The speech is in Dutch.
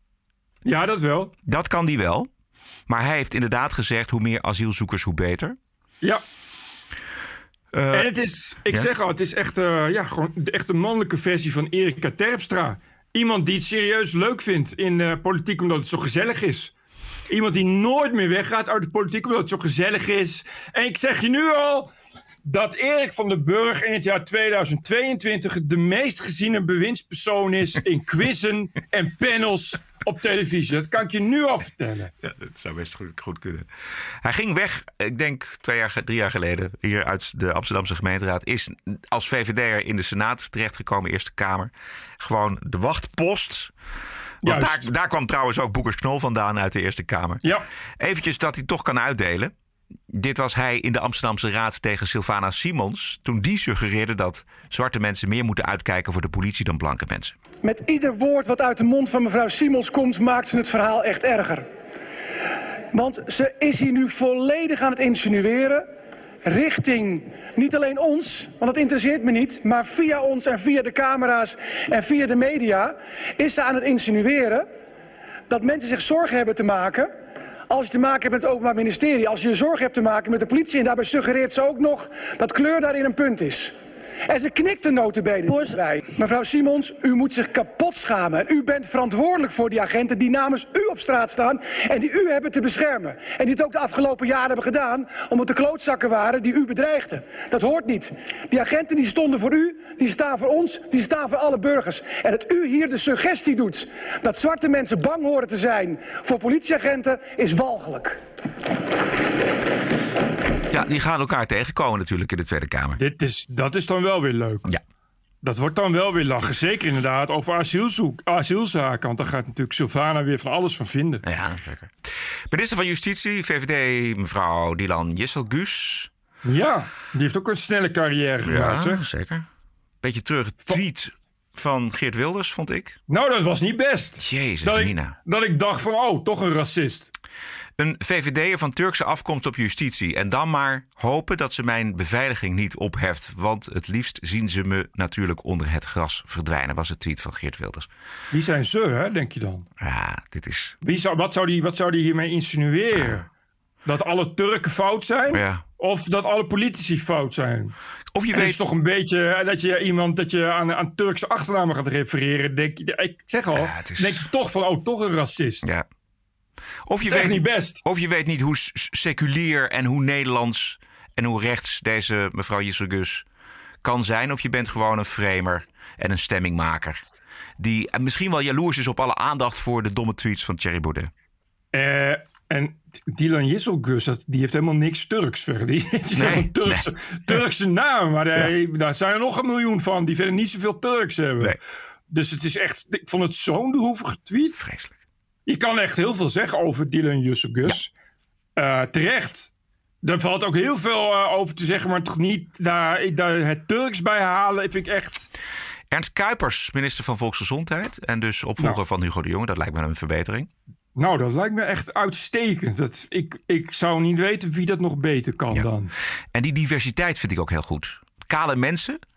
Ja, dat wel. Dat kan die wel. Maar hij heeft inderdaad gezegd: hoe meer asielzoekers, hoe beter. Ja. en het is, ik ja? zeg al, het is echt, eh, ja, gewoon de echte mannelijke versie van Erika Terpstra. Iemand die het serieus leuk vindt in eh, politiek omdat het zo gezellig is. Iemand die nooit meer weggaat uit de politiek omdat het zo gezellig is. En ik zeg je nu al dat Erik van den Burg in het jaar 2022 de meest geziene bewindspersoon is in quizzen en panels op televisie. Dat kan ik je nu al vertellen. Ja, dat zou best goed, goed kunnen. Hij ging weg, ik denk twee jaar, drie jaar geleden, hier uit de Amsterdamse gemeenteraad. Is als VVD'er in de Senaat terechtgekomen, Eerste Kamer. Gewoon de wachtpost. Want Juist. daar, daar kwam trouwens ook Boekers Knol vandaan uit de Eerste Kamer. Ja. Eventjes dat hij toch kan uitdelen. Dit was hij in de Amsterdamse Raad tegen Sylvana Simons. Toen die suggereerde dat zwarte mensen meer moeten uitkijken voor de politie dan blanke mensen. Met ieder woord wat uit de mond van mevrouw Simons komt, maakt ze het verhaal echt erger. Want ze is hier nu volledig aan het insinueren. Richting niet alleen ons, want dat interesseert me niet. Maar via ons en via de camera's en via de media is ze aan het insinueren dat mensen zich zorgen hebben te maken. Als je te maken hebt met het Openbaar Ministerie, als je zorgen hebt te maken met de politie. En daarbij suggereert ze ook nog dat kleur daarin een punt is. En ze knikt de notenbenen bij. Mevrouw Simons, u moet zich kapot schamen. En u bent verantwoordelijk voor die agenten die namens u op straat staan. En die u hebben te beschermen. En die het ook de afgelopen jaren hebben gedaan. Omdat de klootzakken waren die u bedreigden. Dat hoort niet. Die agenten die stonden voor u, die staan voor ons, die staan voor alle burgers. En dat u hier de suggestie doet dat zwarte mensen bang horen te zijn voor politieagenten is walgelijk. Ja, die gaan elkaar tegenkomen natuurlijk in de Tweede Kamer. Dit is, dat is dan wel weer leuk. Ja. Dat wordt dan wel weer lachen. Zeker inderdaad over asielzoek, asielzaken. Want daar gaat natuurlijk Sylvana weer van alles van vinden. Ja, zeker. Minister van Justitie, VVD, mevrouw Dylan Jesselgus. Ja, die heeft ook een snelle carrière gemaakt. Ja, hè? zeker. Beetje terug tweet van Geert Wilders, vond ik. Nou, dat was niet best. Jezus, dat, ik, dat ik dacht van, oh, toch een racist. Een VVD'er van Turkse afkomst op justitie. En dan maar hopen dat ze mijn beveiliging niet opheft. Want het liefst zien ze me natuurlijk onder het gras verdwijnen, was het tweet van Geert Wilders. Wie zijn ze, hè, denk je dan? Ja, dit is. Wie zou, wat, zou die, wat zou die hiermee insinueren? Dat alle Turken fout zijn? Ja. Of dat alle politici fout zijn? Of je En het weet. is toch een beetje eh, dat je iemand dat je aan, aan Turkse achternamen gaat refereren. Denk ik zeg al, Ja, het is- denk je toch van, oh, toch een racist. Ja. Of je weet niet best. Of je weet niet hoe seculier en hoe Nederlands en hoe rechts deze mevrouw Jesselgus kan zijn. Of je bent gewoon een framer en een stemmingmaker. Die eh, misschien wel jaloers is op alle aandacht voor de domme tweets van Thierry Baudet. Eh, en Dylan Jesselgus, dat- die heeft helemaal niks Turks verder. Die, Nee, een Turkse, Turkse naam, maar daar, daar zijn er nog een miljoen van die verder niet zoveel Turks hebben. Nee. Dus het is echt, ik vond het zo'n droevige tweet. Vreselijk. Je kan echt heel veel zeggen over Dylan Jesselgus. Eh, terecht. Daar valt ook heel veel eh, over te zeggen, maar toch niet daar, daar het Turks bij halen. Vind ik echt. Ernst Kuipers, minister van Volksgezondheid. En dus opvolger Nou. van Hugo de Jonge. Dat lijkt me een verbetering. Nou, dat lijkt me echt uitstekend. Dat, ik, ik zou niet weten wie dat nog beter kan dan. En die diversiteit vind ik ook heel goed. Kale mensen,